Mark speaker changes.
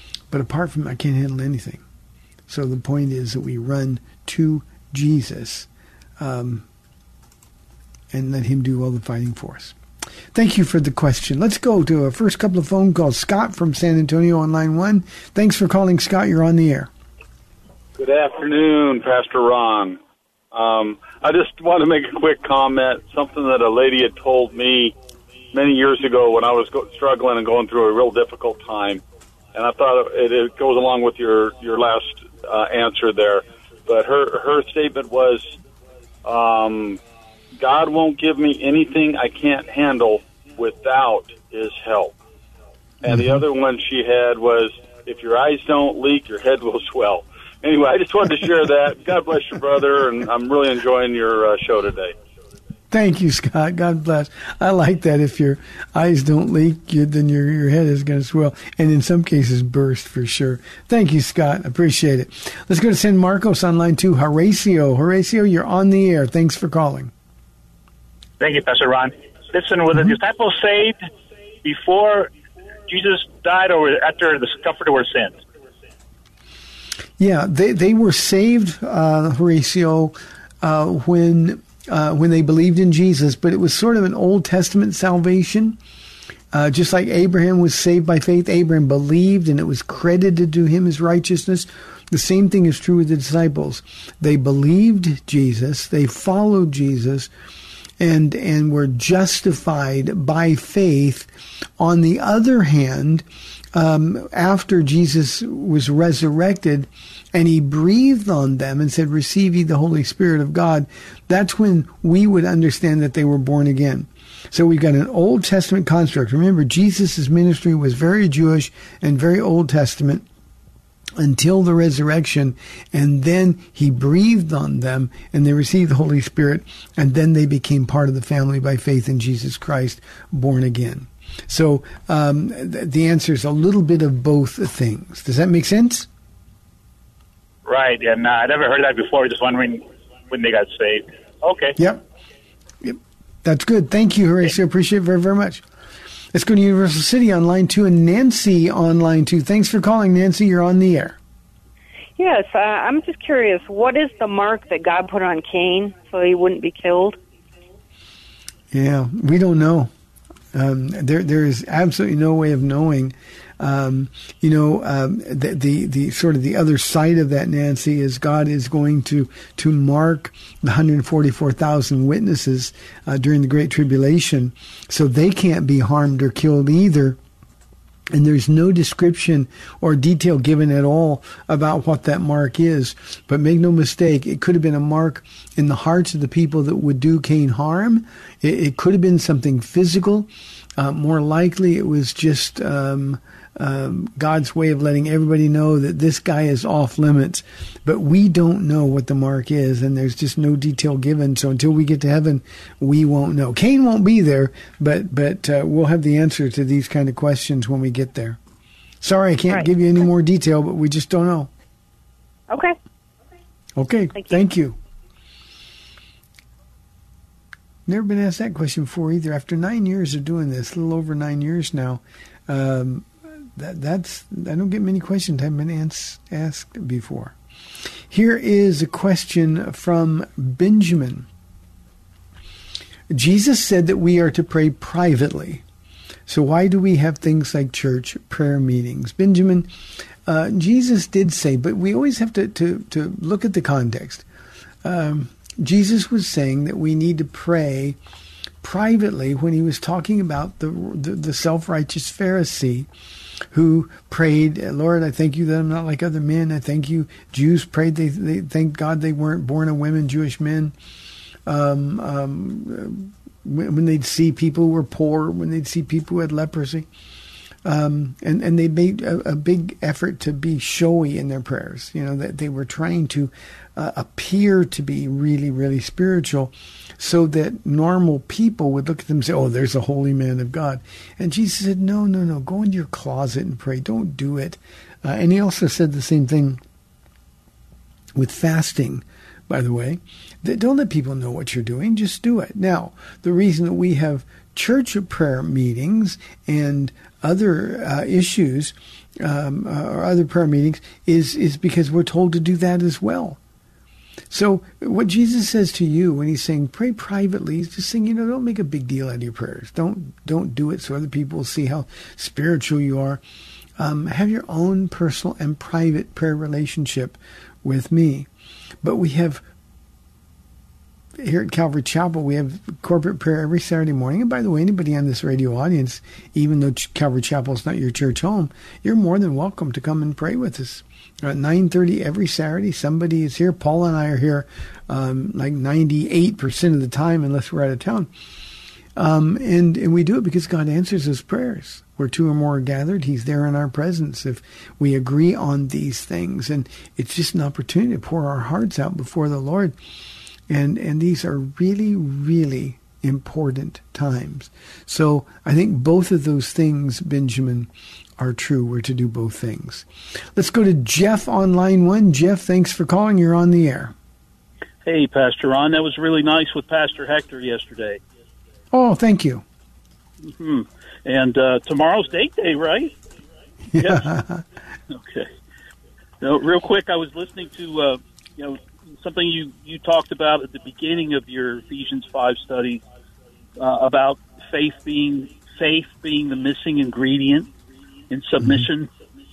Speaker 1: But apart from I can't handle anything. So the point is that we run to Jesus um, and let Him do all the fighting for us. Thank you for the question. Let's go to a first couple of phone calls. Scott from San Antonio on line one. Thanks for calling, Scott. You're on the air.
Speaker 2: Good afternoon, Pastor Ron. Um, I just want to make a quick comment. Something that a lady had told me many years ago when I was go- struggling and going through a real difficult time, and I thought it, it goes along with your your last uh, answer there. But her her statement was, um, "God won't give me anything I can't handle without His help." And mm-hmm. the other one she had was, "If your eyes don't leak, your head will swell." Anyway, I just wanted to share that. God bless your brother, and I'm really enjoying your uh, show today.
Speaker 1: Thank you, Scott. God bless. I like that. If your eyes don't leak, you, then your your head is going to swell, and in some cases burst for sure. Thank you, Scott. Appreciate it. Let's go to San Marcos on line two. Horacio, Horacio, you're on the air. Thanks for calling.
Speaker 3: Thank you, Pastor Ron. Listen, were mm-hmm. the disciples saved before Jesus died, or after the Comforter was sent?
Speaker 1: Yeah, they they were saved, uh, Horacio, uh, when uh, when they believed in Jesus, but it was sort of an Old Testament salvation. Uh, just like Abraham was saved by faith, Abraham believed and it was credited to him as righteousness. The same thing is true with the disciples. They believed Jesus, they followed Jesus, and and were justified by faith. On the other hand, um, after Jesus was resurrected, and he breathed on them and said, Receive ye the Holy Spirit of God, that's when we would understand that they were born again. So we've got an Old Testament construct. Remember, Jesus' ministry was very Jewish and very Old Testament until the resurrection, and then he breathed on them and they received the Holy Spirit, and then they became part of the family by faith in Jesus Christ, born again. So um, th- the answer is a little bit of both things. Does that make sense?
Speaker 3: Right, and uh, I never heard that before. Just wondering when they got saved. Okay.
Speaker 1: Yep. Yep. That's good. Thank you, Horacio. Appreciate it very, very much. Let's go to Universal City on line two and Nancy on line two. Thanks for calling, Nancy. You're on the air.
Speaker 4: Yes, uh, I'm just curious. What is the mark that God put on Cain so he wouldn't be killed?
Speaker 1: Yeah, we don't know. Um, there, there is absolutely no way of knowing um, you know, um, the, the, the sort of the other side of that, Nancy, is God is going to to mark the 144,000 witnesses uh, during the Great Tribulation, so they can't be harmed or killed either. And there's no description or detail given at all about what that mark is. But make no mistake, it could have been a mark in the hearts of the people that would do Cain harm. It, it could have been something physical. Uh, more likely, it was just um, um, God's way of letting everybody know that this guy is off limits. But we don't know what the mark is, and there's just no detail given. So until we get to heaven, we won't know. Cain won't be there, but but uh, we'll have the answer to these kind of questions when we get there. Sorry, I can't
Speaker 4: Right.
Speaker 1: give you any more detail, but we just don't know.
Speaker 4: Okay.
Speaker 1: Okay,
Speaker 4: Thank you.
Speaker 1: thank you. Never been asked that question before either. After nine years of doing this, a little over nine years now, um, that, that's I don't get many questions I haven't been ans- asked before. Here is a question from Benjamin. Jesus said that we are to pray privately. So why do we have things like church prayer meetings? Benjamin, uh, Jesus did say, but we always have to, to, to look at the context. Um, Jesus was saying that we need to pray privately when he was talking about the, the, the self-righteous Pharisee who prayed, Lord, I thank you that I'm not like other men. I thank you. Jews prayed, they, they thank God they weren't born of women, Jewish men. Um, um, when, they'd see people who were poor, when they'd see people who had leprosy. Um, and, and they made a, a big effort to be showy in their prayers. You know, that they were trying to uh, appear to be really, really spiritual so that normal people would look at them and say, oh, there's a holy man of God. And Jesus said, no, no, no, go into your closet and pray. Don't do it. Uh, and he also said the same thing with fasting, by the way. That don't let people know what you're doing, just do it. Now, the reason that we have church prayer meetings and other uh, issues um, uh, or other prayer meetings is is because we're told to do that as well. So what Jesus says to you when he's saying pray privately, he's just saying, you know, don't make a big deal out of your prayers. Don't don't do it so other people will see how spiritual you are. Um, have your own personal and private prayer relationship with me. But we have here at Calvary Chapel, we have corporate prayer every Saturday morning. And by the way, anybody on this radio audience, even though Calvary Chapel is not your church home, you're more than welcome to come and pray with us. At 9.30 every Saturday, somebody is here. Paula and I are here um, like 98% of the time, unless we're out of town. Um, and, and we do it because God answers his prayers. Where two or more are gathered, he's there in our presence if we agree on these things. And it's just an opportunity to pour our hearts out before the Lord. And, and these are really, really important times. So I think both of those things, Benjamin, are true. We're to do both things. Let's go to Jeff on line one. Jeff, thanks for calling. You're on the air.
Speaker 5: Hey, Pastor Ron, that was really nice with Pastor Hector yesterday.
Speaker 1: Oh, thank you.
Speaker 5: hmm And uh, tomorrow's date day, right? Yes. okay. No, real quick, I was listening to uh, you know something you you talked about at the beginning of your Ephesians five study uh, about faith being faith being the missing ingredient in submission.